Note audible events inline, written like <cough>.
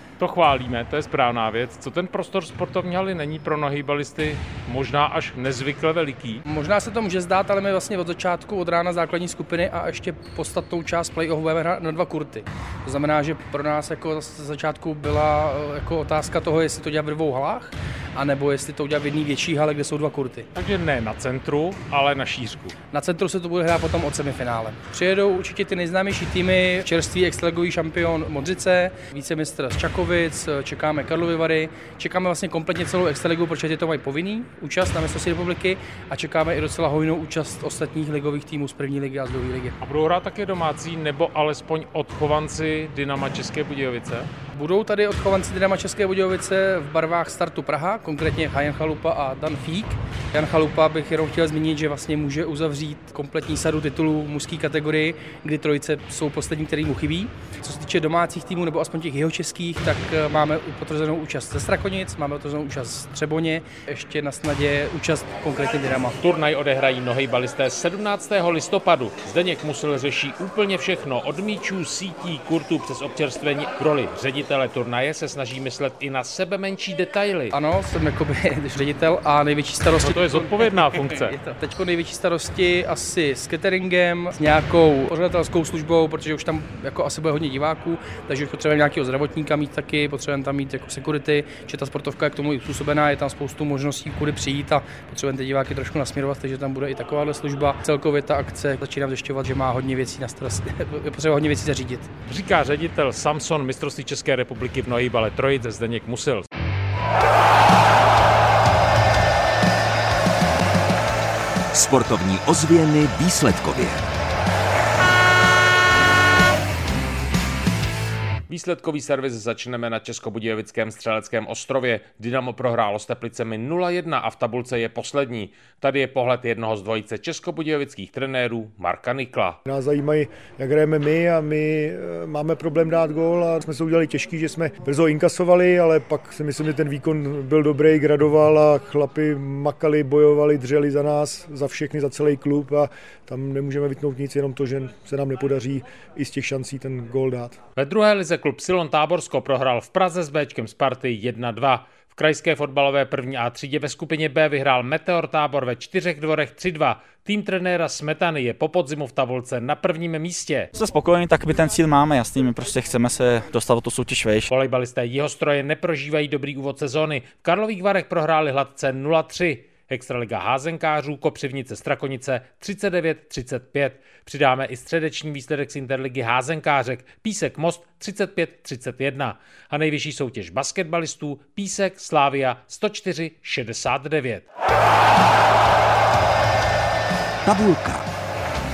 To chválíme, to je správná věc. Co ten prostor sportovní haly není pro nohybalisty možná až nezvykle veliký? Možná se to může zdát, ale my vlastně od začátku, od rána základní skupiny a ještě podstatnou část play-off budeme hrát na dva kurty. To znamená, že pro nás jako z začátku byla eh, jako otázka toho, jestli to dělat v dvou halách, anebo jestli to udělat v jedné větší hale, kde jsou dva kurty. Takže ne na centru, ale na šířku. Na centru se to bude hrát potom od semifinále. Přijedou určitě ty nejznámější týmy, čerstvý extraligový šampion Modřice, vícemistr z Čakovic, čekáme Karlovy Vary, čekáme vlastně kompletně celou extraligu, protože ty to mají povinný účast na mistrovství republiky a čekáme i docela hojnou účast ostatních ligových týmů z první ligy a z druhé ligy. A budou hrát také domácí nebo alespoň odchovanci Dynama České Budějovice? Budou tady odchovanci Dynama České Budějovice v barvách startu Praha, konkrétně Jan Chalupa a Dan Fík. Jan Chalupa bych jenom chtěl zmínit, že vlastně může uzavřít kompletní sadu titulů mužské kategorii, kdy trojice jsou poslední, který mu chybí. Co se týče domácích týmů nebo aspoň těch jeho českých, tak eh, máme potvrzenou účast ze Strakonic, máme potvrzenou účast z Třeboně, ještě na snadě účast konkrétně Dynama. Turnaj odehrají nohejbalisté 17. listopadu. Zdeněk musel řeší úplně všechno, od míčů, sítí, kurtů přes občerstvení. Roli ředitele turnaje se snaží myslet i na sebe menší detaily. Ano, jsem jakoby <laughs> ředitel a největší starosti. No to je zodpovědná funkce. <laughs> Teď největší starosti asi s cateringem, s nějakou pořadatelskou službou, protože už tam jako asi bude hodně diváků, takže už potřebujeme nějakého zdravotníka mít taky, potřebujeme tam mít jako security, že ta sportovka je k tomu způsobená, je tam spoustu možností, kudy přijít a potřebujeme ty diváky trošku nasměrovat, takže tam bude i takováhle služba. Celkově ta akce začínám zjišťovat, že má hodně věcí na starosti, je <laughs> potřeba hodně věcí zařídit. Říká ředitel Samson mistrovství České republiky v Nohýbale Trojice Zdeněk Musil. Sportovní ozvěny výsledkově. Výsledkový servis začneme na Českobudějovickém střeleckém ostrově. Dynamo prohrálo s Teplicemi 0-1 a v tabulce je poslední. Tady je pohled jednoho z dvojice českobudějovických trenérů Marka Nikla. Nás zajímají, jak hrajeme my a my eh, máme problém dát gól a jsme se udělali těžký, že jsme brzo inkasovali, ale pak si myslím, že ten výkon byl dobrý, gradoval a chlapi makali, bojovali, dřeli za nás, za všechny, za celý klub a tam nemůžeme vytnout nic, jenom to, že se nám nepodaří i z těch šancí ten gól dát. Ve druhé lize klub Silon Táborsko prohrál v Praze s Bčkem Sparty 1-2. V krajské fotbalové první A třídě ve skupině B vyhrál Meteor Tábor ve čtyřech dvorech 3-2. Tým trenéra Smetany je po podzimu v tabulce na prvním místě. Jsme spokojení, tak my ten cíl máme jasný, my prostě chceme se dostat do tu soutěž vejš. Volejbalisté jeho stroje neprožívají dobrý úvod sezóny. V Karlových Varech prohráli hladce 0-3. Extraliga házenkářů Kopřivnice Strakonice 39-35. Přidáme i středeční výsledek z Interligy házenkářek Písek Most 35-31. A nejvyšší soutěž basketbalistů Písek Slávia 104-69. Tabulka.